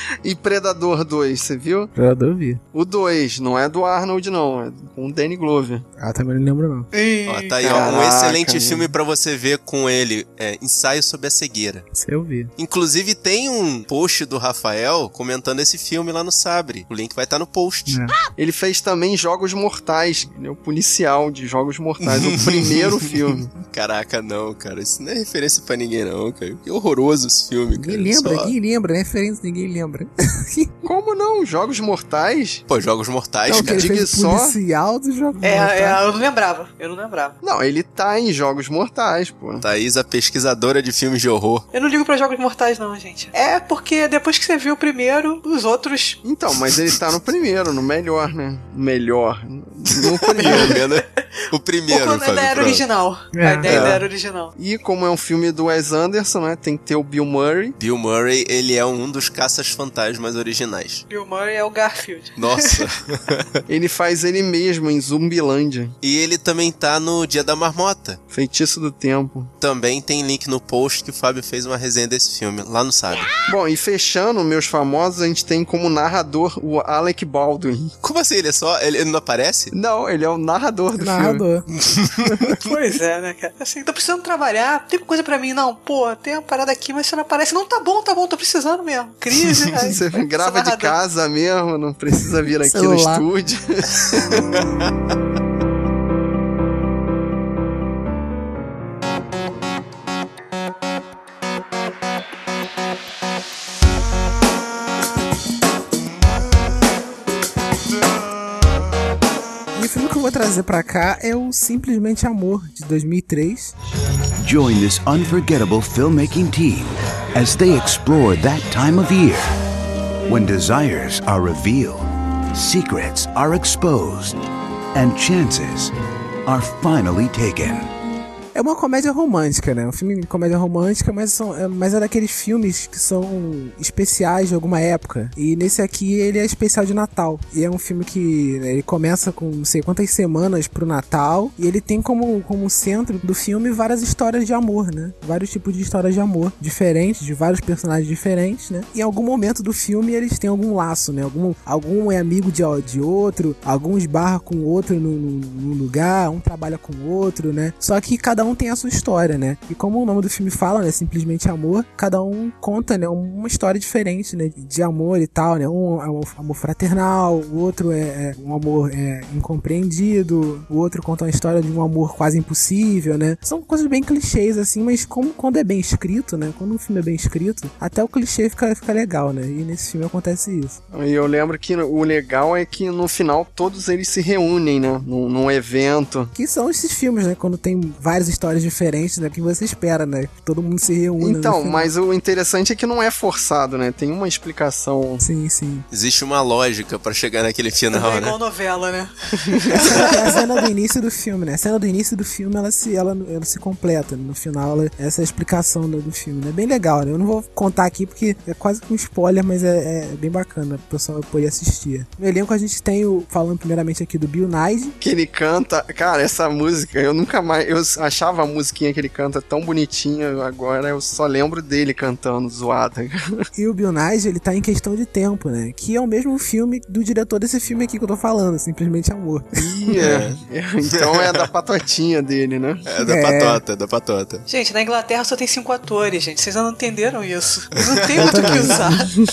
E Predador 2, você viu? Predador eu vi. O 2, não é do Arnold, não, é com o Danny Glover. Ah, também não lembro, não. Ih, Ó, tá aí, ó, um Caraca, excelente meu. filme pra você ver com ele, é Ensaio sobre a Cegueira. Isso eu vi. Inclusive tem um post do Rafael comentando esse filme lá no Sabre. O link vai estar no post. É. Ele fez também Jogos Mortais, ele é o policial de Jogos Mortais, o primeiro filme. É. Caraca, não, cara. Isso não é referência pra ninguém, não, cara. Que horroroso esse filme, cara. Ninguém lembra, Só- ninguém lembra. né? Referência, ninguém lembra. Como não? Jogos Mortais? Pô, Jogos Mortais, Não, que cara. ele diga fez só- o policial do jogo. É, tá? é, eu não lembrava, eu não lembrava. Não, ele tá em Jogos Mortais, pô. Thaís, a pesquisadora de filmes de horror. Eu não ligo pra jogos mortais, não, gente. É porque depois que você viu o primeiro, os outros. Então, mas ele tá no primeiro, no melhor, né? Melhor. No Pelo primeiro. menos o Ou primeiro, quando Fábio, ainda era pronto. original. É. A ideia ainda É. era original. E como é um filme do Wes Anderson, né? Tem que ter o Bill Murray. Bill Murray, ele é um dos caças-fantasmas originais. Bill Murray é o Garfield. Nossa. Ele faz ele mesmo em Zumbilândia. e ele também tá no Dia da Marmota. Feitiço do Tempo. Também tem link no post que o Fábio fez uma resenha desse filme, lá no Sabre. Bom, e fechando meus famosos, a gente tem como narrador o Alec Baldwin. Como assim? Ele é só. Ele, ele não aparece? Não, ele é o narrador do filme. Narrador. Pois é, né, cara? Assim, tô precisando trabalhar, tem coisa pra mim, não. Pô, tem uma parada aqui, mas você não aparece. Não, tá bom, tá bom, tô precisando mesmo. Crise, né? aí, Você aí, grava de narrador. casa mesmo, não precisa vir aqui no é Celular. estúdio. E o filme que eu vou trazer pra cá é o Simplesmente Amor, de 2003. Join this unforgettable filmmaking team as they explore that time of year when desires are revealed, secrets are exposed, and chances are finally taken. É uma comédia romântica, né? Um filme de comédia romântica, mas, são, é, mas é daqueles filmes que são especiais de alguma época. E nesse aqui ele é especial de Natal. E é um filme que né, ele começa com não sei quantas semanas pro Natal. E ele tem como, como centro do filme várias histórias de amor, né? Vários tipos de histórias de amor diferentes, de vários personagens diferentes, né? Em algum momento do filme eles têm algum laço, né? Algum, algum é amigo de, de outro, alguns barra com o outro no, no- no lugar, um trabalha com o outro, né? Só que cada um tem a sua história, né? E como o nome do filme fala, né? Simplesmente amor, cada um conta, né? Uma história diferente, né? De amor e tal, né? Um é um amor fraternal, o outro é, é um amor é, incompreendido, o outro conta uma história de um amor quase impossível, né? São coisas bem clichês, assim, mas como quando é bem escrito, né? Quando um filme é bem escrito, até o clichê fica, fica legal, né? E nesse filme acontece isso. E eu lembro que o legal é que no final todos eles se reúnem, né? Num, num evento. Que são esses filmes, né? Quando tem várias histórias diferentes, né? Que você espera, né? Que todo mundo se reúne. Então, mas o interessante é que não é forçado, né? Tem uma explicação. Sim, sim. Existe uma lógica pra chegar naquele Não, é final, igual né? novela, né? É a cena do início do filme, né? A cena do início do filme, ela se, ela, ela se completa. né? No final, ela- essa é a explicação do, do filme, né? Bem legal, né? Eu não vou contar aqui porque é quase que um spoiler, mas é, é bem bacana pro pessoal poder assistir. No elenco, a gente tem o... Falando primeiramente aqui do Bill Nye, Que ele canta. Cara, essa música, eu nunca mais. Eu achava a musiquinha que ele canta tão bonitinha. Agora eu só lembro dele cantando zoada. E o Bill Nye, ele tá em questão de tempo, né? Que é o mesmo filme do diretor desse filme aqui que eu tô falando, Simplesmente Amor. Ih, é. Então é da patotinha dele, né? É da É. patota, é da patota. Gente, na Inglaterra só tem cinco atores, gente. Vocês ainda não entenderam isso. Não tem muito o que também. usar.